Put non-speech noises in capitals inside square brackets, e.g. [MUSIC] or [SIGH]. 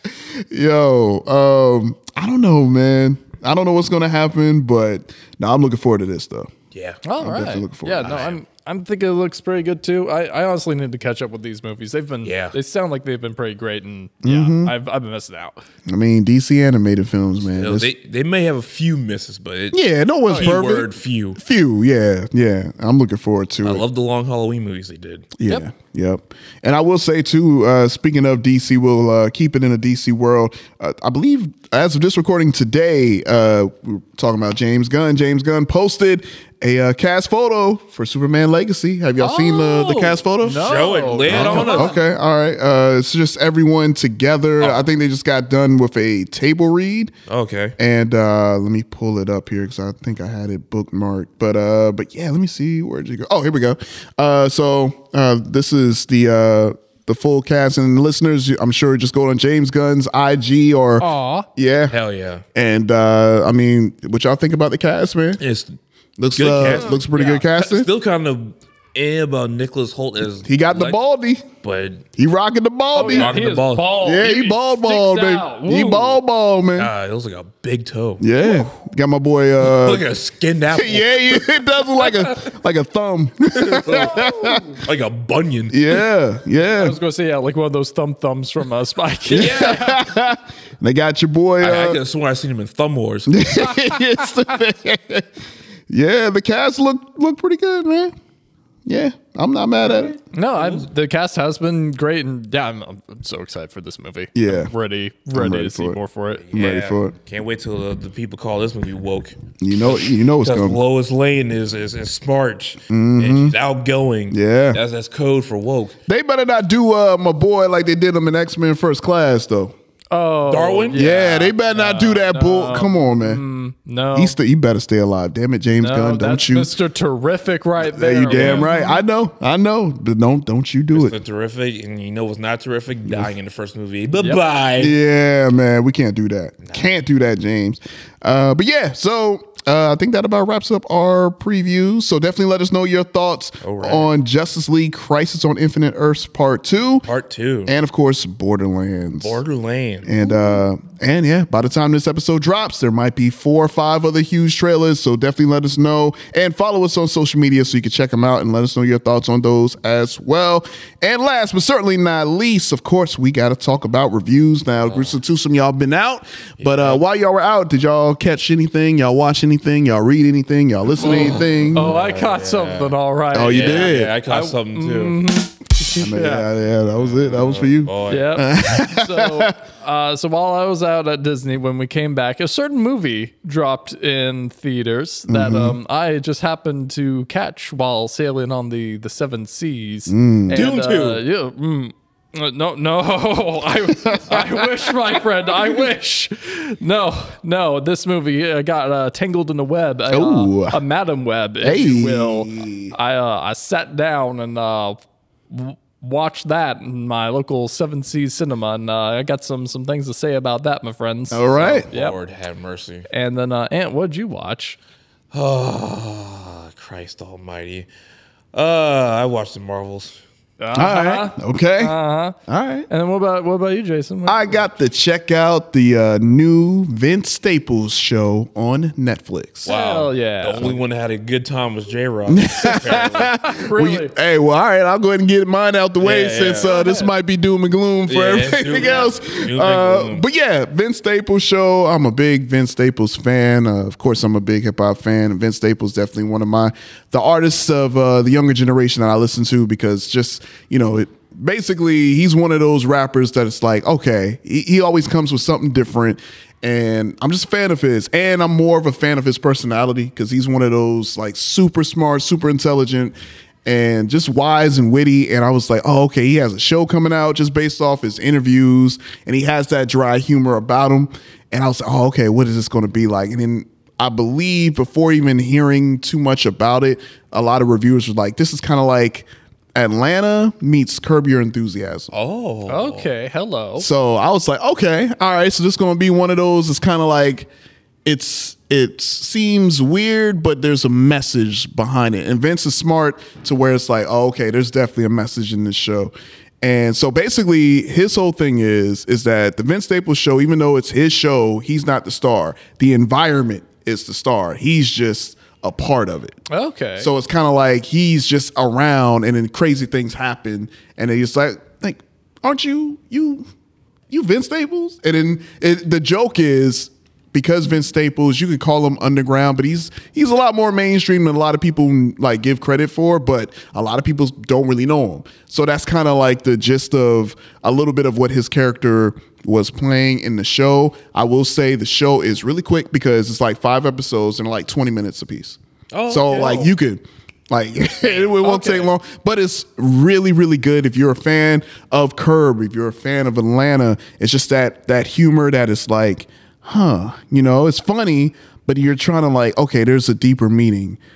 Yo, um, I don't know, man. I don't know what's gonna happen, but no, I'm looking forward to this though. Yeah. All I'm right. definitely looking forward Yeah, to no, that. I'm I'm thinking it looks pretty good too. I, I honestly need to catch up with these movies. They've been yeah. they sound like they've been pretty great and yeah, Mhm. I've I've been missing out. I mean, DC animated films, man. No, It's- they they may have a few misses, but it, yeah, no one's Keyword perfect. few. few, yeah, yeah. I'm looking forward to I it. love the long Halloween movies they did. Yeah. Yep. And I will say too, uh, speaking of DC, we'll uh, keep it in a DC world. Uh, I believe as of this recording today, uh, we were talking about James Gunn. James Gunn posted a uh, cast photo for Superman Legacy. Have y'all seen the, the cast photo? no. Show it. Lay it on us. Oh, Okay. All right. Uh, it's just everyone together. I think they just got done with a table read. Okay. And uh, let me pull it up here because I think I had it bookmarked. But uh, but yeah, let me see where would you go. Oh, here we go. Uh, so uh, this is the uh, the full cast and listeners. you- I'm sure just go on James Gunn's IG or Aw. yeah, Hell yeah. And uh, I mean, what y'all think about the cast, man? It's looks good uh, cast. looks pretty good casting. Still kind of eh about Nicholas Holt as He got the baldy. but He rocking the Oh, baldy. yeah, Rocking he the is baldy. bald. Yeah, He he bald sticks ball, baby. out. He Woo. ball ball, man. ah, it was like a big toe. Yeah, got my boy. Uh, [LAUGHS] Look at a skinned apple. [LAUGHS] yeah, yeah, it does look like a like a thumb. like a bunion. Yeah, yeah. I was gonna say yeah, like one of those thumb thumbs from [LAUGHS] uh, Spy Kids. They got your boy. I, I Uh, could have sworn I seen him in Thumb [LAUGHS] Wars. it's the- yeah, the cast looked looked pretty good, man. Yeah, I'm not mad at it. No, I'm, the cast has been great, and yeah, I'm, I'm I'm so excited for this movie. Yeah. I'm ready, I'm ready, ready to see for it. more for it. I'm ready for it. Can't wait till the, the people call this movie woke. You know, you know it's Because coming. Lois Lane is is, is smart and Mhm. she's outgoing. Yeah. that's that's code for woke. They better not do uh, my boy like they did him in X Men First Class though. Oh, Darwin? Yeah, they better not do that bull. Come on, man. Mm, no. he st- you better stay alive. Damn it, James No, Gunn. Don't Oh, that's you? Mr. Terrific right there. you damn man. right. I know. I know. But don't don't you do The it. terrific, and you know what's not terrific? Dying in the first movie. Bye bye. Yeah, man. We can't do that. Can't do that, James. Uh, but yeah, so uh, I think that about wraps up our preview. So definitely let us know your thoughts on Justice League Crisis on Infinite Earths Part Two. Part Two. And of course, Borderlands. Borderlands. And uh and yeah, by the time this episode drops, there might be four or five other huge trailers. So definitely let us know and follow us on social media so you can check them out and let us know your thoughts on those as well. And last but certainly not least, of course, we gotta talk about reviews now. Groups of two, some y'all been out, but uh while y'all were out, did y'all catch anything? Y'all watch anything? Y'all read anything? Y'all listen to anything? Oh, I caught something all right. Oh, you Yeah, did. yeah, I mm-hmm. caught something too. I mean, yeah. yeah, that was it. That was for you. Yeah. so, uh, so while I was out at Disney, when we came back, a certain movie dropped in theaters that Mhm. um, I just happened to catch while sailing on the the seven seas. Mm. Doom Dune Uh, 2. yeah. mm. Uh, No, no, [LAUGHS] I, I wish, my friend, I wish. No, no, this movie uh, got uh, tangled in a web, uh, Ooh. a madam web, if you will. I uh, I sat down and uh, w- watched that in my local Seven Seas cinema, and uh, I got some some things to say about that, my friends. All right. Yep. Lord have mercy. And then, uh, Aunt, what'd you watch? Oh, Christ Almighty. Uh, I watched the Marvels. right. Okay. Uh-huh. All right. And then what about what about you, Jason? What- I got to check out the uh, new Vince Staples show on Netflix. Wow. Hell yeah. The only one that had a good time was [LAUGHS] J Rock. Well, you- hey, well, all right. I'll go ahead and get mine out the way Yeah, since yeah. uh, this might be doom and gloom for Yeah, [LAUGHS] it's everything doom and- else. doom and Uh, gloom. but yeah, Vince Staples show. I'm a big Vince Staples fan. Uh, of course, I'm a big hip hop fan. Vince Staples definitely one of my the artists of uh, the younger generation that I listen to because just you know it. basically he's one of those rappers that it's like okay he, he always comes with something different and i'm just a fan of his and i'm more of a fan of his personality because he's one of those like super smart super intelligent and just wise and witty and i was like oh okay he has a show coming out just based off his interviews and he has that dry humor about him and i was like oh okay what is this going to be like and then I believe before even hearing too much about it, a lot of reviewers were like, this is kind of like Atlanta meets Curb Your Enthusiasm. Oh. Okay. Hello. So I was like, okay, all right, so this is gonna be one of those. It's kind of like it's it seems weird, but there's a message behind it. And Vince is smart to where it's like, oh, okay, there's definitely a message in this show. And so basically his whole thing is is that the Vince Staples show, even though it's his show, he's not the star. The environment is the star. He's just a part of it. Okay. So it's kind of like he's just around, and then crazy things happen, and then he's like, like, aren't you you you Vince Staples? And then it, the joke is because Vince Staples, you could call him underground, but he's he's a lot more mainstream than a lot of people like give credit for. But a lot of people don't really know him, so that's kind of like the gist of a little bit of what his character was playing in the show. I will say the show is really quick because it's like five episodes and like twenty minutes apiece. Oh, so okay. like you could like [LAUGHS] it won't take long, but it's really really good if you're a fan of Curb, if you're a fan of Atlanta. It's just that that humor that is like, huh, you know, it's funny, but you're trying to like, okay, there's a deeper meaning,